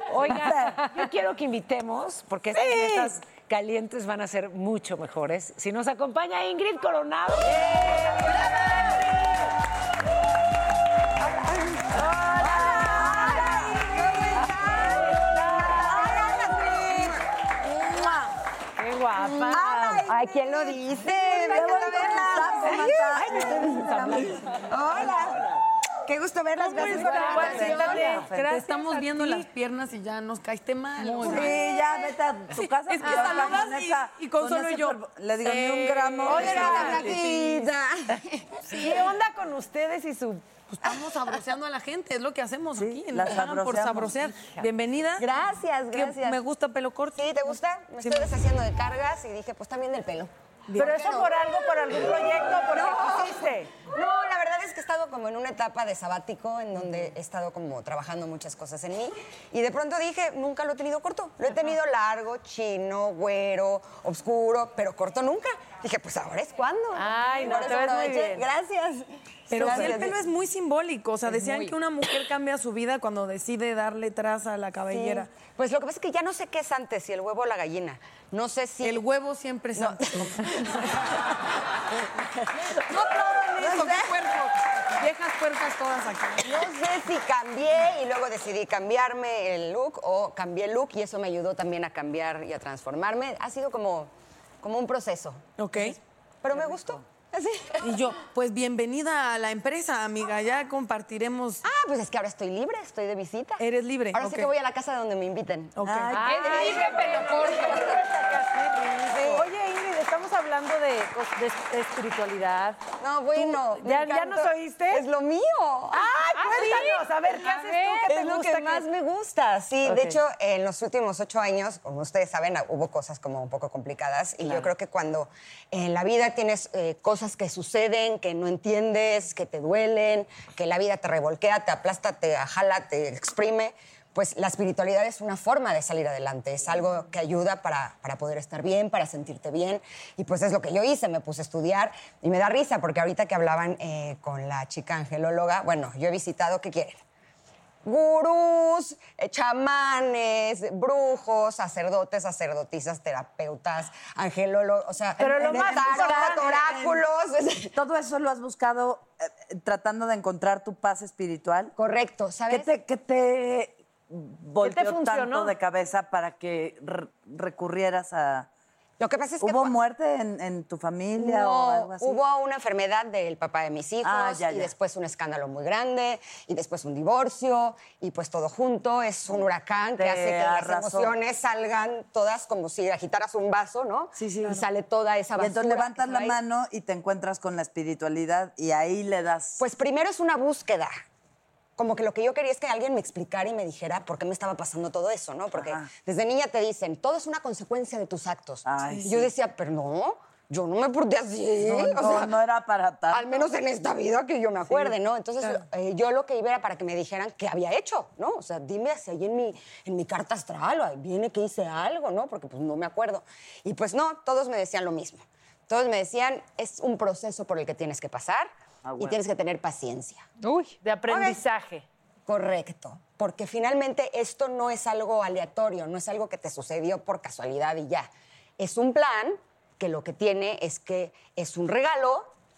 Oiga, yo quiero que invitemos, porque estas Sí. metas calientes van a ser mucho mejores. Si nos acompaña Ingrid Coronado. ¡Qué guapa! ¡Ay, quién lo dice! Me encanta verlas. Ay, me estoy Hola. Qué gusto verlas. Gracias por la invitación. Te estamos viendo las piernas y ya nos caíste mal. Muy o sea. mal. Sí, ya, vete a tu casa, Es que pero saludas con y- esa- y con con solo ese yo. per- le digo, ni un gramo. Hola, Hola, Blanquita. ¿Qué onda con ustedes y su...? Pues estamos sabroseando a la gente, es lo que hacemos aquí. la Nos pagan por sabroseamos, sabrosear. hija. Bienvenida. Gracias, Que gracias. Me gusta pelo corto. Sí, ¿te gusta? Me Sí, estoy deshaciendo de cargas y dije, pues también del pelo. Bien. ¿Pero eso por algo, por algún proyecto, porque quisiste? No, la verdad es que he estado como en una etapa de sabático en donde he estado como trabajando muchas cosas en mí y de pronto dije, nunca lo he tenido corto. Lo he tenido largo, chino, güero, oscuro, pero corto nunca. Dije, pues ahora es cuando. Ay, no, Por te eso ves muy aproveché. bien. Gracias. Pero sí, Gracias. el pelo es muy simbólico. O sea, Es decían muy. que una mujer cambia su vida cuando decide darle traza a la Sí. cabellera. Pues lo que pasa es que ya no sé qué es antes, si el huevo o la gallina. No sé si. El huevo siempre es antes. No aplaudan eso, qué puercos. Viejas puercas todas aquí. No sé si cambié y luego decidí cambiarme el look o cambié el look y eso me ayudó también a cambiar y a transformarme. Ha sido como, como un proceso. Ok. Pero me gustó. Así. Y yo, pues bienvenida a la empresa, amiga. Ya compartiremos. Ah, pues es que ahora estoy libre, estoy de visita. Eres libre. Ahora sí ok. que voy a la casa donde me inviten. Ok. Ay, Ay, qué rico. Oye, Ingrid, estamos hablando de, cos- de- de espiritualidad. No, bueno. me ¿Ya, ¿Ya encantó. nos oíste? Es lo mío. Ah, ¡Ay, cuéntanos! A ver, ¿qué haces tú? ¿Qué te es lo gusta? que más me gusta. Sí, Ok. de hecho, en los últimos ocho años, como ustedes saben, hubo cosas como un poco complicadas. Y yo creo que cuando en la vida tienes eh, cosas que suceden, que no entiendes, que te duelen, que la vida te revolquea, te aplasta, te jala, te exprime, pues la espiritualidad es una forma de salir adelante, es algo que ayuda para, para poder estar bien, para sentirte bien. Y pues es lo que yo hice, me puse a estudiar y me da risa porque ahorita que hablaban eh, con la chica angelóloga, bueno, yo he visitado, ¿qué quieren? gurús, eh, chamanes, brujos, sacerdotes, sacerdotisas, terapeutas, angelólogos, o sea, Pero lo de más tarot, buscado, oráculos. Todo eso lo has buscado eh, tratando de encontrar tu paz espiritual. Correcto, ¿sabes? ¿Qué te, qué te volteó funcionó? tanto de cabeza para que re- recurrieras a. Lo que pasa es que ¿Hubo cua- muerte en, en tu familia o No, algo así? hubo una enfermedad del papá de mis hijos Ah, ya, y ya. después un escándalo muy grande y después un divorcio y pues todo junto es un huracán que Te hace que las arrasó. emociones salgan todas como si agitaras un vaso, ¿no? Sí, sí. Y sale toda esa Y basura. entonces levantas que la traes. mano y te encuentras con la espiritualidad y ahí le das. Pues primero es una búsqueda. Como que lo que yo quería es que alguien me explicara y me dijera por qué me estaba pasando todo eso, ¿no? Porque Ajá. desde niña te dicen, todo es una consecuencia de tus actos. Ay, y sí. yo decía, pero no, yo no me porté así. No, o no, sea, no era para tanto. al menos en esta vida que yo me acuerde, Sí, ¿no? Entonces claro. eh, yo lo que iba era para que me dijeran qué había hecho, ¿no? O sea, dime si ahí en mi, en mi carta astral o ahí viene que hice algo, ¿no? Porque pues no me acuerdo. Y pues no, todos me decían lo mismo. Todos me decían, es un proceso por el que tienes que pasar. Ah, y tienes que tener paciencia. Uy, de aprendizaje. Correcto, porque finalmente esto no es algo aleatorio, no es algo que te sucedió por casualidad y ya. Es un plan que lo que tiene es que es un regalo,